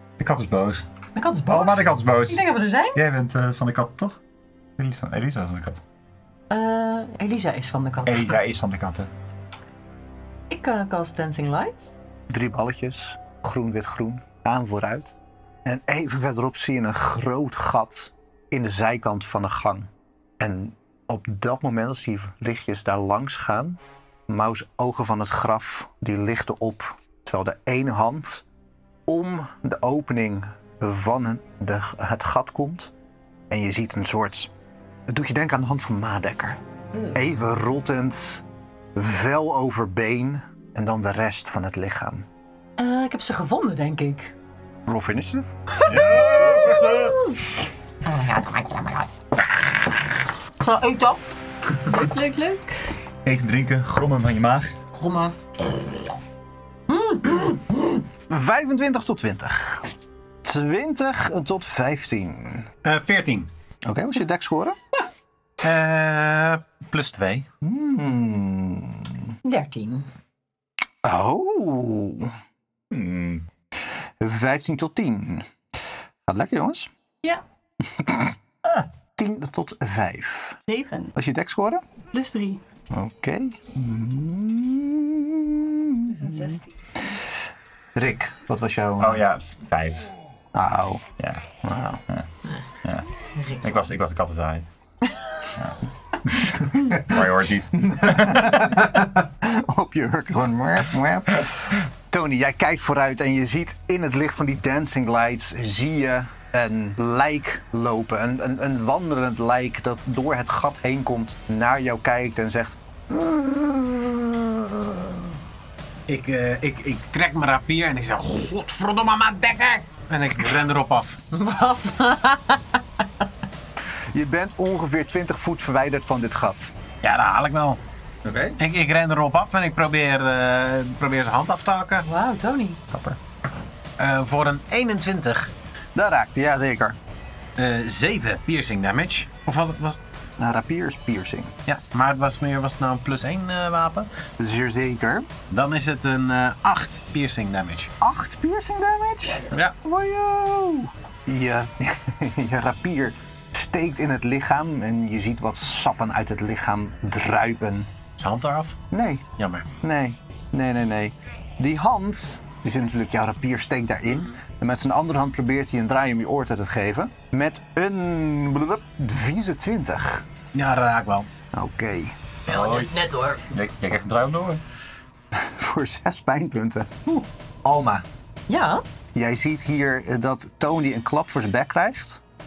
De kat is boos. De kat is boos. Oh, maar de kat is Ik boos. denk dat we er zijn. Jij bent eh, van de kat, toch? Elisa, Elisa is van de kat. Eh, Elisa is van de kat. Elisa is van de kat, hè. Ik eh, cast Dancing Lights. Drie balletjes. Groen, wit, groen. Aan vooruit. En even verderop zie je een groot gat in de zijkant van de gang. En op dat moment, als die lichtjes daar langs gaan, Mau's ogen van het graf, die lichten op. Terwijl de ene hand om de opening van de, het gat komt. En je ziet een soort... Het doet je denken aan de hand van Madekker. Even rottend, vel over been en dan de rest van het lichaam. Eh, ik heb ze gevonden, denk ik. Roll for initiative. Zo, eet op. Leuk, leuk, leuk. Eten, drinken, grommen van je maag. Gromma. 25 tot 20. 20 tot 15. 14. Oké, wat is je deck scoren? plus 2. Hmm. 13. Oh. Hmm. 15 tot 10. Gaat lekker, jongens. Ja. 10 tot 5. 7. Als je deck scoren? Plus 3. Oké. Hmm. Dus een 16. Rick, wat was jouw... Nou. Oh ja, vijf. Auw. Ja. Ja. Ja. Ik, was, ik was de kat uit. Ja. maar je hoort niet. op je hurk. Gewoon mwep, mwep. Tony, jij kijkt vooruit en je ziet in het licht van die dancing lights... zie je een lijk lopen. Een, een, een wandelend lijk dat door het gat heen komt... naar jou kijkt en zegt... Ik, eh, ik, ik trek mijn rapier en ik zeg: Godverdomme, maar dekker! En ik ren erop af. Wat? Je bent ongeveer 20 voet verwijderd van dit gat. Ja, dat haal ik wel. Oké. Ik, ik ren erop af en ik probeer, eh, probeer zijn hand af te hakken. Wauw, Tony. Kapper. voor een 21. Dat raakt, ja zeker. 7 eh, piercing damage. Of had het- was Een rapier is piercing. Ja, maar het was, meer, was het nou een plus 1 wapen? Zeer zeker. Dan is het een eh 8 piercing damage. 8 piercing damage? Ja. Wajo! Je, je rapier steekt in het lichaam en je ziet wat sappen uit het lichaam druipen. Zijn hand eraf? Nee, Jammer. nee, nee, nee, nee. Die hand, die zit natuurlijk, jouw rapier steekt daarin. En met zijn andere hand probeert hij een draai om je oor te geven. Met een blub, vieze 20. Ja, dat raak wel. Oké, Hoi. Oh, Net hoor. Jij, jij krijgt een draai om de oren. voor 6 pijnpunten. Oeh. Alma, Ja? jij ziet hier eh, dat Tony een klap voor zijn bek krijgt.